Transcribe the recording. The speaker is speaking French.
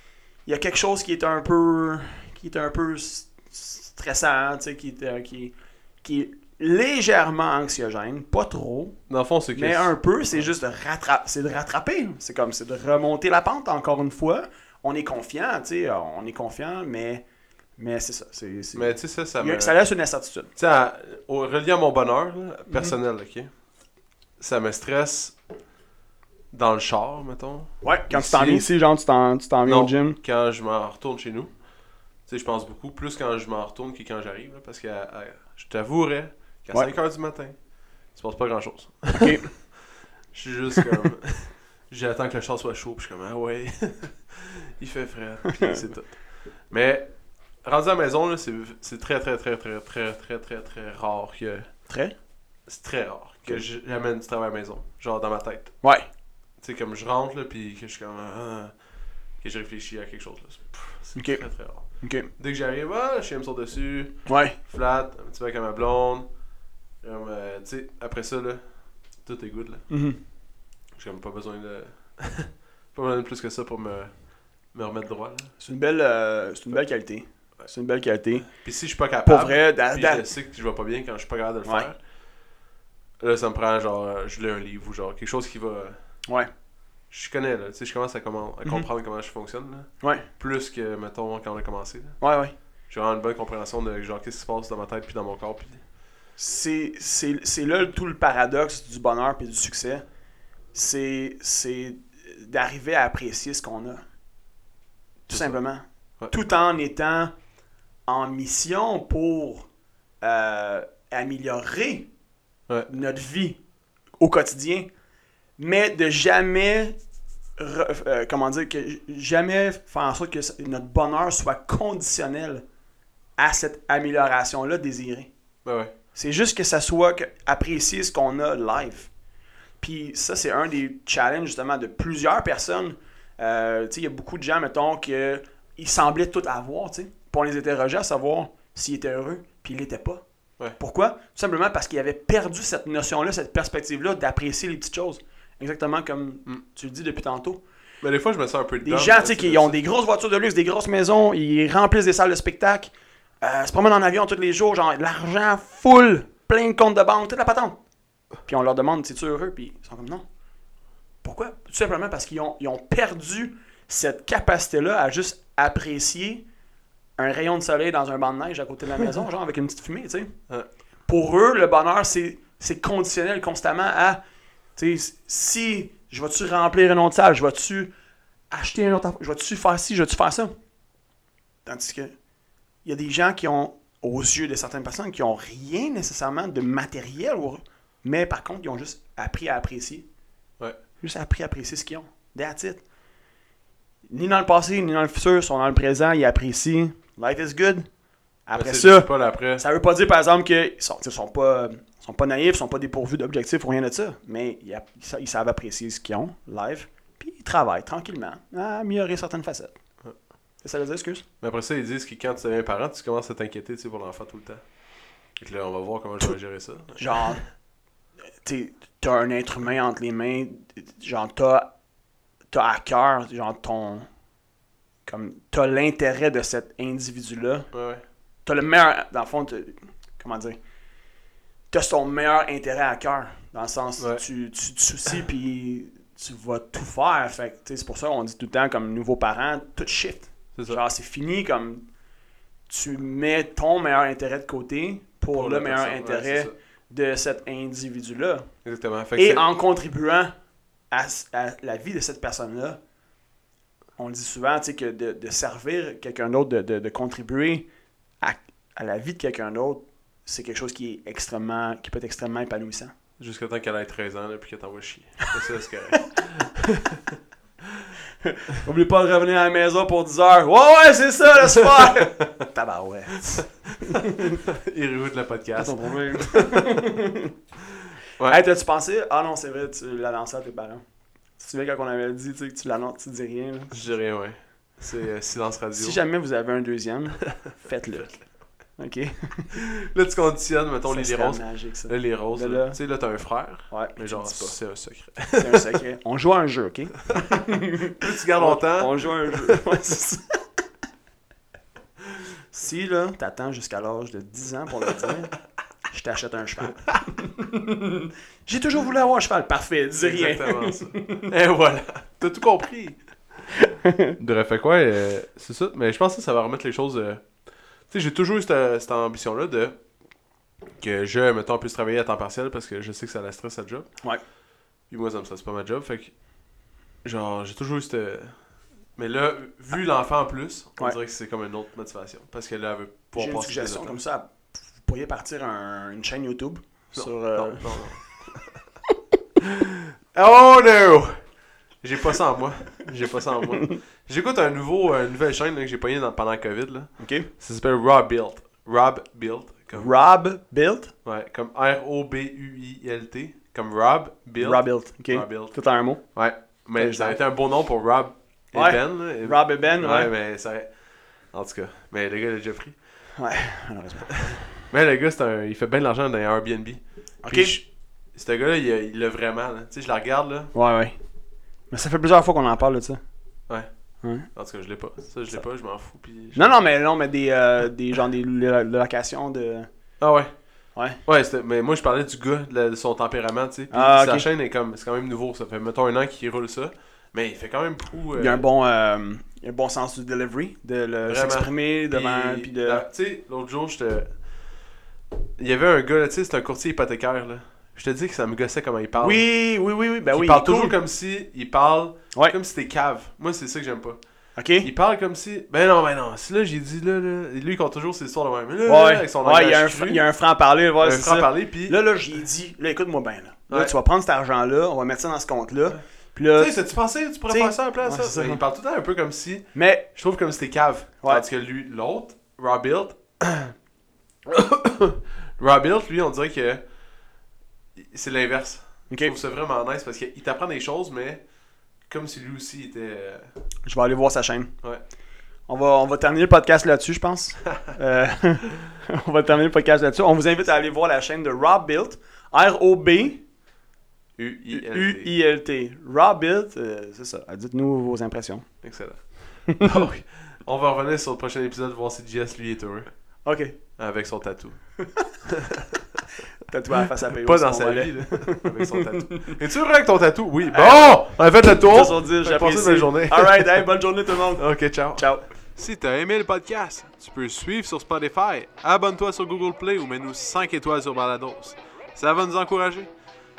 il y a quelque chose qui est un peu, qui est un peu s- stressant, tu sais, qui est, euh, qui, qui est légèrement anxiogène, pas trop, Dans le fond, c'est que. mais un peu, c'est juste de, rattra- c'est de rattraper. hein. C'est comme, c'est de remonter la pente encore une fois. On est confiant, tu sais, on est confiant, mais, mais euh, c'est ça. c'est- c'est- Mais tu sais, ça, ça Il y a- me. Ça Mhm. laisse une incertitude. Tu sais, à- au- relié à mon bonheur là, personnel, ok? Ça me stresse dans le char, mettons. Ouais, quand Ici- tu t'en viens ici, genre, tu t'en, tu t'en viens Non, au gym. Quand je m'en retourne chez nous. Tu sais, je pense beaucoup, plus quand je m'en retourne que quand j'arrive, là, parce que à- à- je t'avouerais qu'à Ouais. 5h du matin, il se passe pas grand chose. Ok. Je suis juste comme. J'attends que le char soit chaud, puis je suis comme, ah ouais, il fait frais, puis c'est tout. Mais, rendu à la maison, là, c'est c'est très, très, très, très, très, très, très, très rare que. Très. C'est très rare que j- j'amène du travail à la maison, genre dans ma tête. Ouais. Tu sais, comme je rentre, là, puis que je suis comme. ah, que je réfléchis à quelque chose, là. C'est- pff, C'est Ok. très, très rare. Ok. Dès que j'arrive, ah, je suis me sur dessus, Ouais. flat, un petit bec à ma blonde. Comme, euh, tu sais, après ça, là, tout est good, là. Mhm. J'ai comme pas besoin de. pas besoin de plus que ça pour me, me remettre droit. Là. C'est une belle, euh, c'est une belle qualité. C'est une belle qualité. Puis si je suis pas Pour capable. vrai, da- puis da- je sais que je vais pas bien quand je suis pas capable de le Ouais. faire. Là, ça me prend genre. euh, Je lis un livre ou genre quelque chose qui va. ouais, Je connais, là. Tu sais, je commence à, comment- à Mhm. comprendre comment je fonctionne, là. ouais, Plus que, mettons, quand on a commencé, là. ouais, ouais. J'ai vraiment une bonne compréhension de genre qu'est-ce qui se passe dans ma tête puis dans mon corps. Puis... C'est, c'est, c'est là tout le paradoxe du bonheur et du succès. C'est, c'est d'arriver à apprécier ce qu'on a. Tout C'est ça. simplement. Ouais. Tout en étant en mission pour euh, améliorer Ouais. notre vie au quotidien. Mais de jamais. re- euh, comment dire que j- Jamais faire en sorte que ça- notre bonheur soit conditionnel à cette amélioration-là désirée. Ben ouais. C'est juste que ça soit que- apprécier ce qu'on a live. Puis ça, c'est un des challenges justement de plusieurs personnes. Euh, tu sais, il y a beaucoup de gens, mettons, que ils semblaient tout avoir, tu sais. Puis on les interrogeait à savoir s'ils étaient heureux, puis ils l'étaient pas. Ouais. Pourquoi? Tout simplement parce qu'ils avaient perdu cette notion-là, cette perspective-là d'apprécier les petites choses. Exactement comme Mm. tu le dis depuis tantôt. Mais des fois, je me sens un peu Des dumb, gens, là, tu sais, de qui ont ça. des grosses voitures de luxe, des grosses maisons, ils remplissent des salles de spectacle, euh, se promènent en avion tous les jours, genre de l'argent full, plein de comptes de banque, toute la patente. Puis on leur demande, es-tu heureux? Puis ils sont comme non. Pourquoi? Tout simplement parce qu'ils ont, ils ont perdu cette capacité-là à juste apprécier un rayon de soleil dans un banc de neige à côté de la maison, genre avec une petite fumée, tu sais. Ouais. Pour eux, le bonheur, c'est c'est conditionnel constamment à, tu sais, si je vais-tu remplir une autre salle, je vais-tu acheter un autre app- je vais-tu faire ci, je vais-tu faire ça. Tandis que il y a des gens qui ont, aux yeux de certaines personnes, qui ont rien nécessairement de matériel, ou- mais par contre, ils ont juste appris à apprécier. Ouais. Juste appris à apprécier ce qu'ils ont. That's it. Ni dans le passé, ni dans le futur, ils sont dans le présent, ils apprécient. Life is good. Après Mais tu sais, je ça, dis Pas l'après. ça veut pas dire par exemple qu'ils sont, t'sais, sont pas euh, sont pas naïfs, sont pas dépourvus d'objectifs ou rien de ça, mais ils, app- ils sa- ils savent apprécier ce qu'ils ont live, puis ils travaillent tranquillement à améliorer certaines facettes. Ouais. C'est ça les excuses Mais après ça, ils disent que quand tu deviens parent, tu commences à t'inquiéter tu sais, pour l'enfant tout le temps. Fait que là, on va voir comment je vais gérer ça. Genre t'sais, t'as un être humain entre les mains, genre t'as t'as à cœur genre ton comme t'as l'intérêt de cet individu là Ouais, ouais. t'as le meilleur, dans le fond, t'as- comment dire, t'as son meilleur intérêt à cœur, dans le sens, Ouais. tu, tu te soucies, puis tu vas tout faire, fait que, tu sais, c'est pour ça qu'on dit tout le temps, comme nouveau parent, tout shift, C'est ça. genre c'est fini, comme, tu mets ton meilleur intérêt de côté pour, le la meilleur personne, ouais, intérêt c'est ça. de cet individu-là, Exactement. Fait que et c'est- en contribuant à, s- à la vie de cette personne-là, on le dit souvent, tu sais, que de, de servir quelqu'un d'autre, de, de- de contribuer à, à la vie de quelqu'un d'autre, c'est quelque chose qui est extrêmement, qui peut être extrêmement épanouissant. Jusqu'à temps qu'elle ait 13 ans, là, puis qu'elle t'envoie chier. Ça, c'est correct. N'oublie pas de revenir à la maison pour 10 heures. Ouais, ouais, c'est ça, laisse faire! Tabarouette. Il roule de la C'est podcast. ton problème. Ouais. Hey, t'as-tu pensé? Ah non, c'est vrai, tu l'as lancé à tes parents. Tu te souviens quand on avait dit, tu sais, que tu l'annonces, tu dis rien, là. Je dis rien, ouais. C'est euh, silence radio. Si jamais vous avez un deuxième, faites-le. OK? Là, tu conditionnes, mettons, les, les serait roses. magique, ça. Là, les roses, Là, là. là. Tu sais, là, t'as un frère. Ouais, Mais genre, c'est un secret. c'est un secret. On joue à un jeu, OK? Plus tu gardes longtemps, On joue à un jeu. Ouais, c'est ça. si, là, t'attends jusqu'à l'âge de 10 ans pour le dire, je t'achète un cheval. J'ai toujours voulu avoir un cheval. Parfait, dis C'est rien. exactement ça. Et voilà. T'as tout compris. Bref, fait quoi, euh, c'est ça. Mais je pense que ça va remettre les choses. euh, Tu sais, j'ai toujours eu cette, cette ambition-là de que je, mettons, puisse travailler à temps partiel parce que je sais que ça la stresse à job. Ouais. Puis moi, ça me stresse pas ma job. Fait que, genre, j'ai toujours eu cette. Mais là, vu l'enfant en plus, on Ouais. dirait que c'est comme une autre motivation. Parce que là, elle veut pouvoir J'ai une passer des suggestion étapes. comme ça. Vous pourriez partir un- une chaîne YouTube Non, sur. euh, non, non, non. oh no! J'ai pas ça en moi. J'ai pas ça en moi. J'écoute un nouveau, euh, une nouvelle chaîne là, que j'ai pognée dans- pendant la COVID. Là. OK. Ça s'appelle Rob Built. Rob Built. Comme, Rob Built. ouais, comme R-O-B-U-I-L-T. Comme Rob Built. Rob Built. OK. Rob Built. Tout en un mot. Ouais. Mais Ouais, ça a je- été un bon nom pour Rob et Ouais. Ben. là. Et- Rob et Ben, Ouais, ouais. mais ça. En tout cas. Mais le gars l'a déjà pris. Ouais, malheureusement. Mais le gars, c'est un... il fait bien de l'argent dans les Airbnb. OK. Puis je- Ce gars-là, il il l'a vraiment. là. Tu sais, je la regarde là. Ouais, ouais. Mais ça fait plusieurs fois qu'on en parle de ça. En tout cas, je l'ai pas. Ça, je l'ai pas, je m'en fous. Puis je- Non, non, mais non, mais des, euh, des genre des lo- locations de. Ah ouais. Ouais. Ouais, c'était- mais moi, je parlais du gars, de, la- de son tempérament, tu sais. Puis Ah, sa ok. chaîne est comme. C'est quand même nouveau. Ça fait, mettons, un an qu'il roule ça. Mais il fait quand même prou. Il y a euh, un bon, euh, il y a un bon sens du delivery, de le- Vraiment. s'exprimer puis- devant, puis de. Ah, Tu sais, l'autre jour, j'étais. Il y avait un gars, là, tu sais, c'est un courtier hypothécaire, là. Je te dis que ça me gossait comment il parle. Oui, oui, oui, oui, ben il oui. parle il est toujours cool. comme si. Il parle Ouais. comme si t'es cave. Moi, c'est ça que j'aime pas. Ok. Il parle comme si. Ben non, ben non. Si là, j'ai dit là, là. Lui, il compte toujours ses histoires de même. Là, là, Ouais, avec son ouais, il y a un, langage fr- cru, ben, il y a un franc-parler, ouais, un c'est ça. franc-parler, puis. Là, là, j'y ai dit, là, écoute-moi bien, là. Là, Ouais. tu vas prendre cet argent-là, on va mettre ça dans ce compte-là. Puis Tu là, sais, tu pensé, tu pourrais T'sais, faire ça à la place, ça? ouais, c'est ça. Il parle tout le temps un peu comme si. mais, Je trouve comme si c'était cave. Ouais. Tandis que lui, l'autre, Rob Hilt. Rob Hilt, lui, on dirait que. C'est l'inverse. ok, Je trouve ça vraiment nice parce qu'il t'apprend des choses, mais. Comme si lui aussi était. euh, je vais aller voir sa chaîne. Ouais. On va, on va terminer le podcast là-dessus, je pense. Euh, on va terminer le podcast là-dessus. On vous invite à aller voir la chaîne de Rob Built, R-O-B-U-I-L-T. U-I-L-T. Rob Built, euh, c'est ça. Dites-nous vos impressions. Excellent. Donc, on va revenir sur le prochain épisode, voir si Jess, lui, est heureux. Ok, Avec son tatou. tatoué à la face à payer. Pas dans sa vie, là. Avec son tatou. Es-tu heureux avec ton tatou? Oui. Bon! On a fait le tour. Fait que passez une J'apprécie. bonne journée. Oh. Alright, hey, bonne journée tout le monde. Ok, ciao. Ciao. Si t'as aimé le podcast, tu peux le suivre sur Spotify, abonne-toi sur Google Play ou mets-nous 5 étoiles sur Balados. Ça va nous encourager.